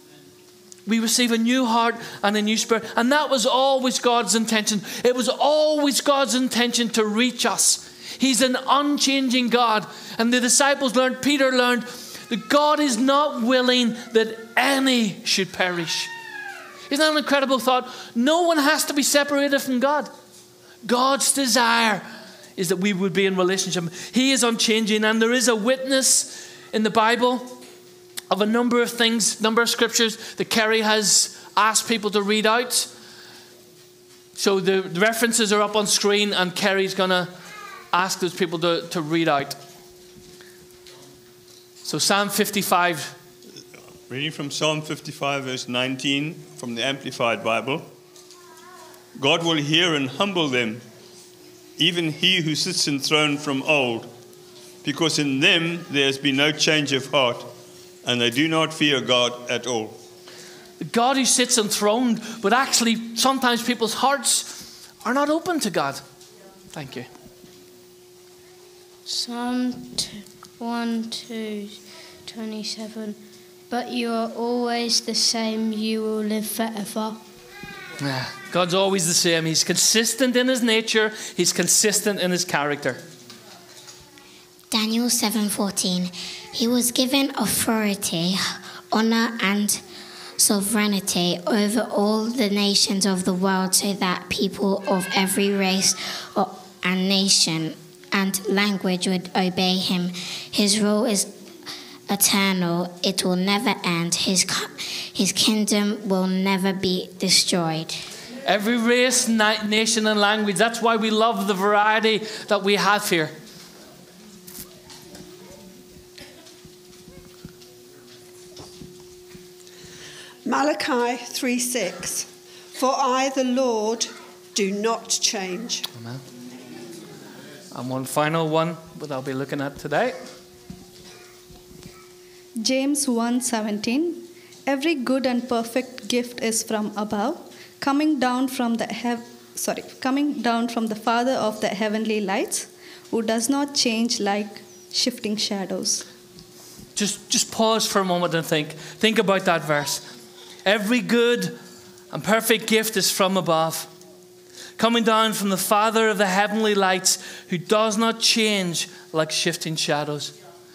We receive a new heart and a new spirit. And that was always God's intention. It was always God's intention to reach us. He's an unchanging God. And the disciples learned, Peter learned, that God is not willing that any should perish isn't that an incredible thought? No one has to be separated from God. God's desire is that we would be in relationship. He is unchanging, and there is a witness in the Bible of a number of things, number of scriptures that Kerry has asked people to read out. So the references are up on screen, and Kerry's going to ask those people to, to read out. So Psalm 55 Reading from Psalm 55, verse 19 from the Amplified Bible God will hear and humble them, even he who sits enthroned from old, because in them there has been no change of heart, and they do not fear God at all. God who sits enthroned, but actually sometimes people's hearts are not open to God. Thank you. Psalm 1 2 27 but you are always the same. You will live forever. Yeah, God's always the same. He's consistent in his nature, he's consistent in his character. Daniel 7:14 He was given authority, honor and sovereignty over all the nations of the world so that people of every race and nation and language would obey him. His rule is eternal, it will never end. His, his kingdom will never be destroyed. Every race, nation, and language. That's why we love the variety that we have here. Malachi 3 6. For I the Lord do not change. Amen. And one final one that I'll be looking at today. James 1:17 Every good and perfect gift is from above, coming down from the hev- sorry, coming down from the Father of the heavenly lights, who does not change like shifting shadows. Just just pause for a moment and think. Think about that verse. Every good and perfect gift is from above, coming down from the Father of the heavenly lights, who does not change like shifting shadows.